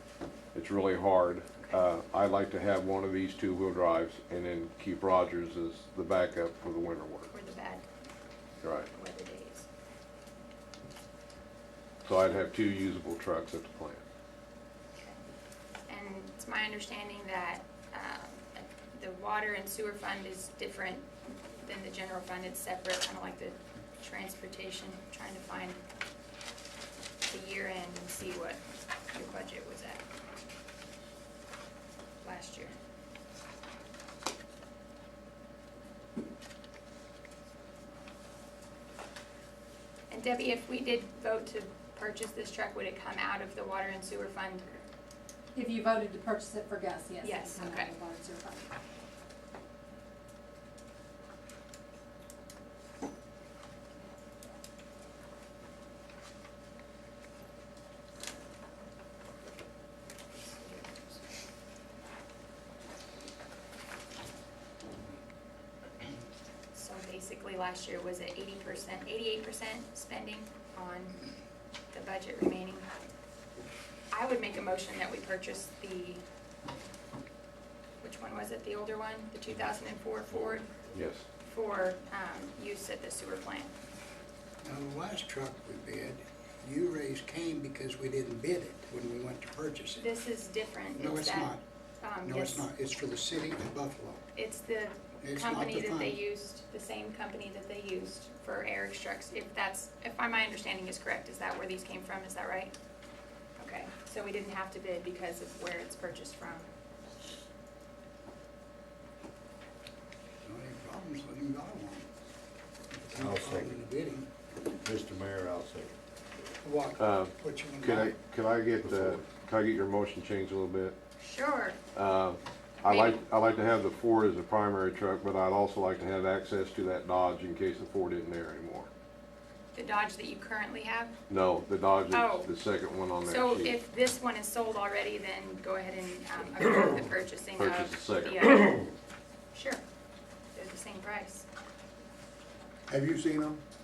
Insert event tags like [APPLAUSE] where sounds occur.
it's really hard. Uh, I'd like to have one of these two-wheel drives and then keep Rogers as the backup for the winter work. for the bad Right. weather days? So I'd have two usable trucks at the plant. And it's my understanding that um, the water and sewer fund is different than the general fund, it's separate, kind of like the transportation, trying to find the year end and see what your budget was at last year. And Debbie, if we did vote to purchase this truck, would it come out of the water and sewer fund? If you voted to purchase it for Gus, yes. Yes, I know, okay. I voted to approve. So basically, last year was at eighty percent, eighty-eight percent spending on the budget remaining. I would make a motion that we purchase the, which one was it, the older one, the two thousand and four Ford, Yes. for, um, use at the sewer plant. Now, the last truck we bid, you raised Cain because we didn't bid it when we went to purchase it. This is different, No, it's it's that, not. um, No, it's yes, not. It's for the city of Buffalo. it's the It's not company the that they fund. used, the same company that they used for Eric's trucks, if that's, if my- my understanding is correct, is that where these came from, is that right? Okay, so we didn't have to bid because of where it's purchased from. No any problems with him, got one. I'll Can't call second. him to bid him. Mr. Mayor, I'll second. What, Uh, what you Can gonna I, buy? can I get, uh, can I get your motion changed a little bit? Sure, Uh, I like, I like to have the Ford as a primary truck, but I'd also like to have access to that Dodge in case the Ford isn't there anymore. the Dodge that you currently have, No, the Dodge Oh. is the second one on so that sheet. if this one is sold already, then go ahead and, um, approve [COUGHS] the purchasing of the Purchase the second. [COUGHS] other. Sure, they're the same price. Have you seen them?